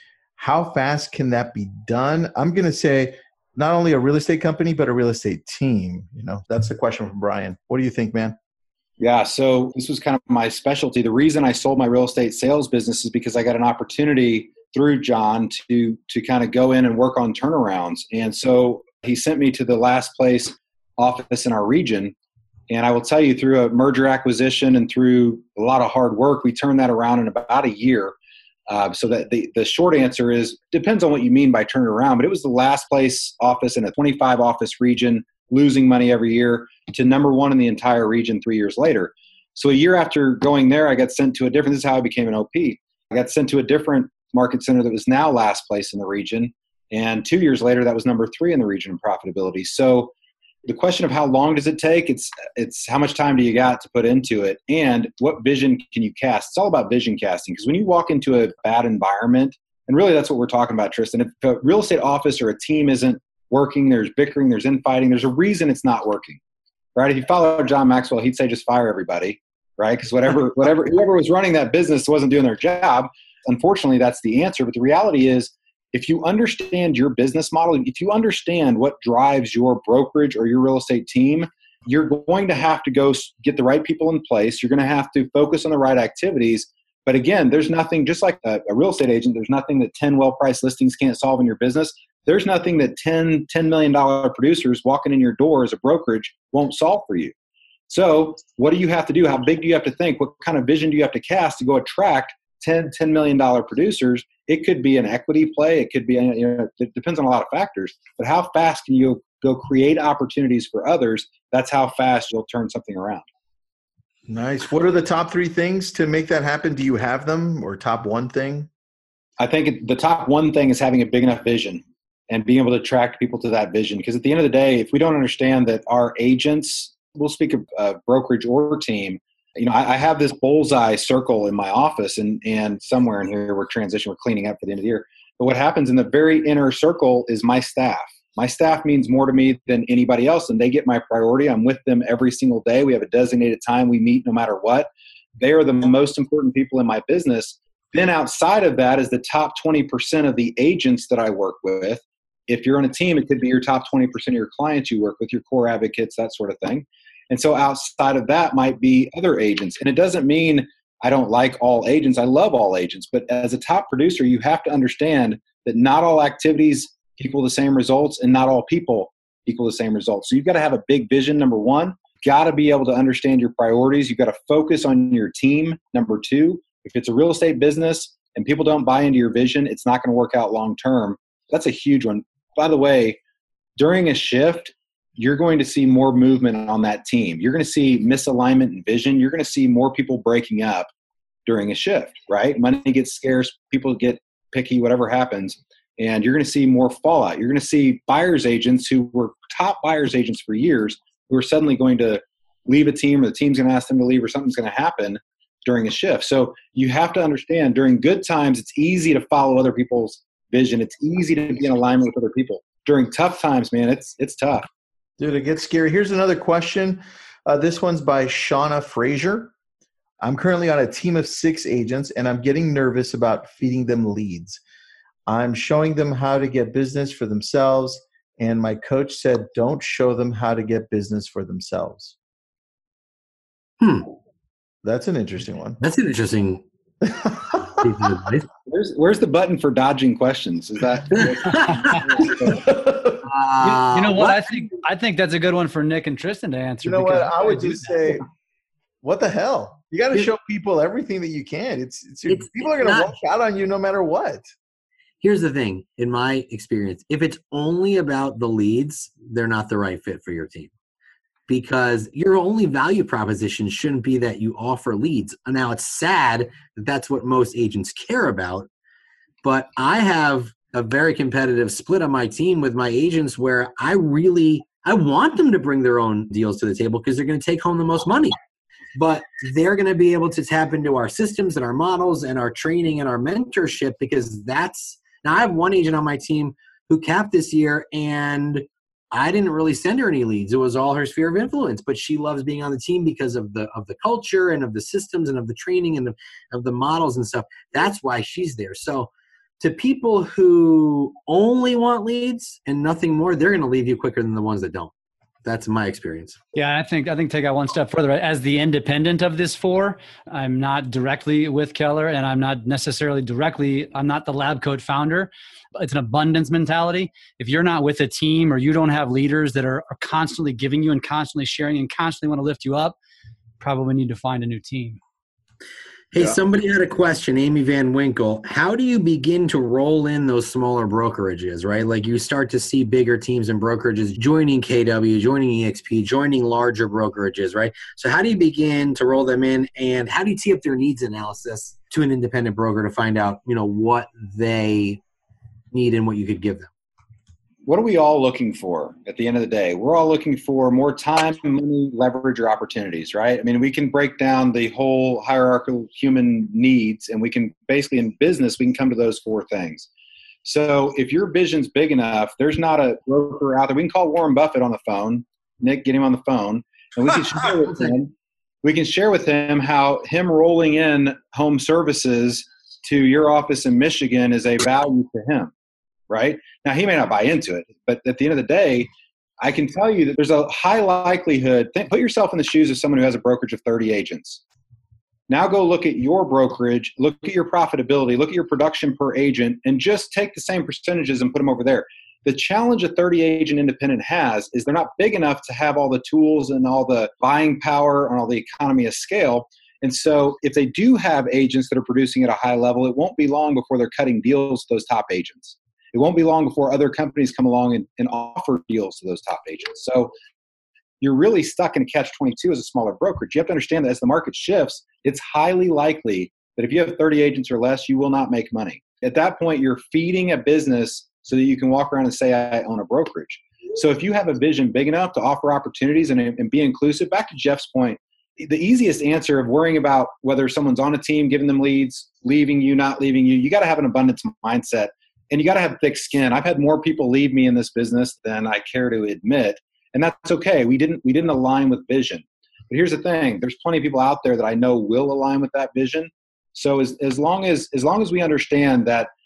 How fast can that be done? I'm going to say not only a real estate company, but a real estate team. You know, that's the question from Brian. What do you think, man? Yeah, so this was kind of my specialty. The reason I sold my real estate sales business is because I got an opportunity through John to to kind of go in and work on turnarounds. And so he sent me to the last place office in our region. And I will tell you, through a merger acquisition and through a lot of hard work, we turned that around in about a year. Uh, so that the, the short answer is depends on what you mean by turn around. But it was the last place office in a 25 office region, losing money every year to number one in the entire region three years later. So a year after going there, I got sent to a different. This is how I became an OP. I got sent to a different market center that was now last place in the region, and two years later, that was number three in the region in profitability. So the question of how long does it take it's it's how much time do you got to put into it and what vision can you cast? It's all about vision casting because when you walk into a bad environment and really that's what we're talking about tristan if a real estate office or a team isn't working there's bickering there's infighting there's a reason it's not working right? If you follow john maxwell he'd say just fire everybody right? Because whatever whatever whoever was running that business wasn't doing their job. Unfortunately that's the answer but the reality is if you understand your business model, if you understand what drives your brokerage or your real estate team, you're going to have to go get the right people in place. You're going to have to focus on the right activities. But again, there's nothing, just like a, a real estate agent, there's nothing that 10 well priced listings can't solve in your business. There's nothing that 10, $10 million producers walking in your door as a brokerage won't solve for you. So, what do you have to do? How big do you have to think? What kind of vision do you have to cast to go attract 10, $10 million producers? It could be an equity play. It could be, you know, it depends on a lot of factors. But how fast can you go create opportunities for others? That's how fast you'll turn something around. Nice. What are the top three things to make that happen? Do you have them or top one thing? I think the top one thing is having a big enough vision and being able to attract people to that vision. Because at the end of the day, if we don't understand that our agents, we'll speak of uh, brokerage or team, you know, I, I, have this bullseye circle in my office, and and somewhere in here we're transition, we're cleaning up for the end of the year. But what happens in the very inner circle is my staff. My staff means more to me than anybody else, and they get my priority. I'm with them every single day. We have a designated time we meet no matter what. They are the most important people in my business. Then outside of that is the top 20% of the agents that I work with. If you're on a team, it could be your top 20% of your clients you work with, your core advocates, that sort of thing. And so outside of that might be other agents. And it doesn't mean I don't like all agents. I love all agents. But as a top producer, you have to understand that not all activities equal the same results and not all people equal the same results. So you've got to have a big vision, number one. Got to be able to understand your priorities. You've got to focus on your team, number two. If it's a real estate business and people don't buy into your vision, it's not going to work out long term. That's a huge one. By the way, during a shift, you're going to see more movement on that team. You're going to see misalignment and vision. You're going to see more people breaking up during a shift, right? Money gets scarce, people get picky, whatever happens, and you're going to see more fallout. You're going to see buyers agents who were top buyers agents for years who are suddenly going to leave a team or the team's going to ask them to leave or something's going to happen during a shift. So you have to understand during good times, it's easy to follow other people's vision. It's easy to be in alignment with other people. During tough times, man, it's it's tough. Dude, it gets scary. Here's another question. Uh, this one's by Shauna Frazier. I'm currently on a team of six agents and I'm getting nervous about feeding them leads. I'm showing them how to get business for themselves, and my coach said, don't show them how to get business for themselves. Hmm. That's an interesting one. That's an interesting. where's, where's the button for dodging questions? Is that? Uh, you, know what? what? I think I think that's a good one for Nick and Tristan to answer. You know what? I would just say, what the hell? You got to show people everything that you can. It's, it's, it's people are going to walk out on you no matter what. Here's the thing, in my experience, if it's only about the leads, they're not the right fit for your team because your only value proposition shouldn't be that you offer leads. Now, it's sad that that's what most agents care about, but I have a very competitive split on my team with my agents where I really I want them to bring their own deals to the table because they're going to take home the most money. But they're going to be able to tap into our systems and our models and our training and our mentorship because that's now I have one agent on my team who capped this year and I didn't really send her any leads. It was all her sphere of influence, but she loves being on the team because of the of the culture and of the systems and of the training and of, of the models and stuff. That's why she's there. So to people who only want leads and nothing more, they're going to leave you quicker than the ones that don't. That's my experience. Yeah, I think I think take that one step further. As the independent of this four, I'm not directly with Keller, and I'm not necessarily directly. I'm not the lab coat founder. It's an abundance mentality. If you're not with a team or you don't have leaders that are, are constantly giving you and constantly sharing and constantly want to lift you up, probably need to find a new team. Hey, yeah. somebody had a question, Amy Van Winkle. How do you begin to roll in those smaller brokerages, right? Like you start to see bigger teams and brokerages joining KW, joining EXP, joining larger brokerages, right? So how do you begin to roll them in and how do you tee up their needs analysis to an independent broker to find out, you know, what they need and what you could give them? What are we all looking for at the end of the day? We're all looking for more time, money, leverage, or opportunities, right? I mean, we can break down the whole hierarchical human needs, and we can basically, in business, we can come to those four things. So if your vision's big enough, there's not a broker out there. We can call Warren Buffett on the phone, Nick, get him on the phone, and we can share with him. We can share with him how him rolling in home services to your office in Michigan is a value to him right? Now, he may not buy into it, but at the end of the day, I can tell you that there's a high likelihood. Put yourself in the shoes of someone who has a brokerage of 30 agents. Now go look at your brokerage, look at your profitability, look at your production per agent, and just take the same percentages and put them over there. The challenge a 30 agent independent has is they're not big enough to have all the tools and all the buying power and all the economy of scale. And so, if they do have agents that are producing at a high level, it won't be long before they're cutting deals to those top agents it won't be long before other companies come along and, and offer deals to those top agents. So you're really stuck in a catch 22 as a smaller brokerage. You have to understand that as the market shifts, it's highly likely that if you have 30 agents or less, you will not make money. At that point, you're feeding a business so that you can walk around and say, I own a brokerage. So if you have a vision big enough to offer opportunities and, and be inclusive, back to Jeff's point, the easiest answer of worrying about whether someone's on a team, giving them leads, leaving you, not leaving you, you got to have an abundance mindset and you got to have thick skin. I've had more people leave me in this business than I care to admit, and that's okay. We didn't we didn't align with vision. But here's the thing: there's plenty of people out there that I know will align with that vision. So as as long as as long as we understand that